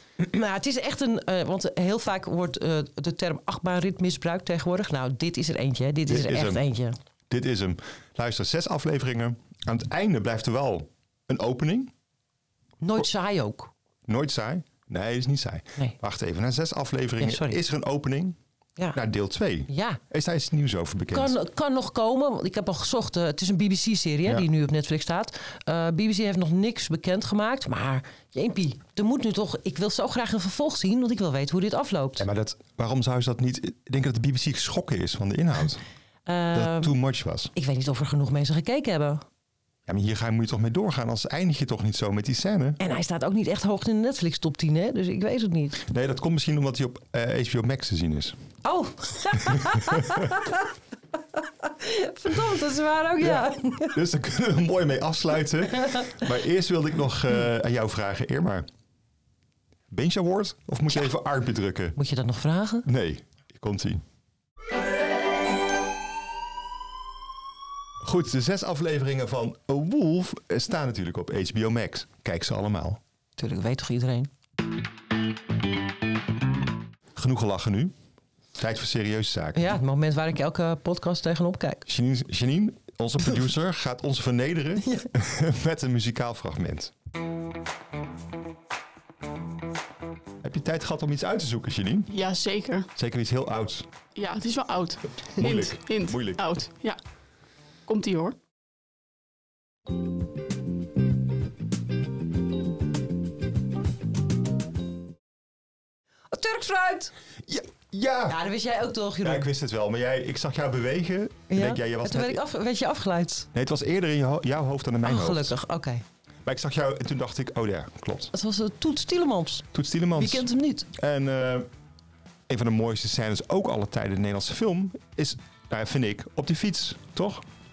Maar het is echt een, eh, want heel vaak wordt eh, de term achtbaanrit misbruikt tegenwoordig. Nou, dit is er eentje, hè. dit, is Dit er is echt hem. eentje. Dit is hem. Luister, zes afleveringen. Aan het einde blijft er wel een opening. Nooit saai ook. Nooit saai. Nee, is niet saai. Nee. Wacht even, na zes afleveringen Ja, sorry. is er een opening Ja, naar deel 2. ja. Is daar iets nieuws over bekend? Kan, kan nog komen, want ik heb al gezocht. eh, het is een BBC-serie Ja. die nu op Netflix staat. Eh, BBC heeft nog niks bekendgemaakt, maar Jeempie, er moet nu toch... Ik wil zo graag een vervolg zien, want ik wil weten hoe dit afloopt. Ja, maar dat, waarom zou ze dat niet... Ik denk dat de BBC geschrokken is van de inhoud. dat het too much was. Ik weet niet of er genoeg mensen gekeken hebben. Ja, maar hier ga, moet je toch mee doorgaan, anders eindig je toch niet zo met die scène? En hij staat ook niet echt hoog in de Netflix-top 10, hè? dus ik weet het niet. Nee, dat komt misschien omdat hij op eh, HBO Max te zien is. Oh. Verdomd, dat is waar ook, ja. dus daar kunnen we mooi mee afsluiten. Maar eerst wilde ik nog eh, aan jou vragen, Irma. Bench Award of moet je even armpje drukken? Moet je dat nog vragen? Nee, hier komt ie. Goed, de zes afleveringen van A Wolf eh, staan natuurlijk op HBO Max. Kijk ze allemaal. Tuurlijk, weet toch iedereen? Genoeg gelachen nu. Tijd voor serieuze zaken. Ja, het moment waar ik elke podcast tegenop kijk. Janine, Janine, onze producer, gaat ons vernederen met een muzikaal fragment. Heb je tijd gehad om iets uit te zoeken, Janine? Jazeker. Zeker iets heel ouds. Ja, het is wel oud. Moeilijk. Hint, hint. Moeilijk. Oud, ja. Komt-ie hoor. Oh, Turks fruit! Ja, ja. Ja, dat wist jij ook toch, Ja, Jeroen? ik wist het wel, maar jij, ik zag jou bewegen. Ik Ja? Denk, jij, jij was en toen net- werd, ik af, werd je afgeleid. Nee, het was eerder in je ho- jouw hoofd dan in mijn Oh, hoofd. gelukkig, oké. Maar ik zag jou en toen dacht ik, oh ja, klopt. Het was eh, Toet Stielemans. Toet Stielemans. Wie kent hem niet? En eh, een van de mooiste scènes ook alle tijden in de Nederlandse film is, nou ja, vind ik, op die fiets, toch?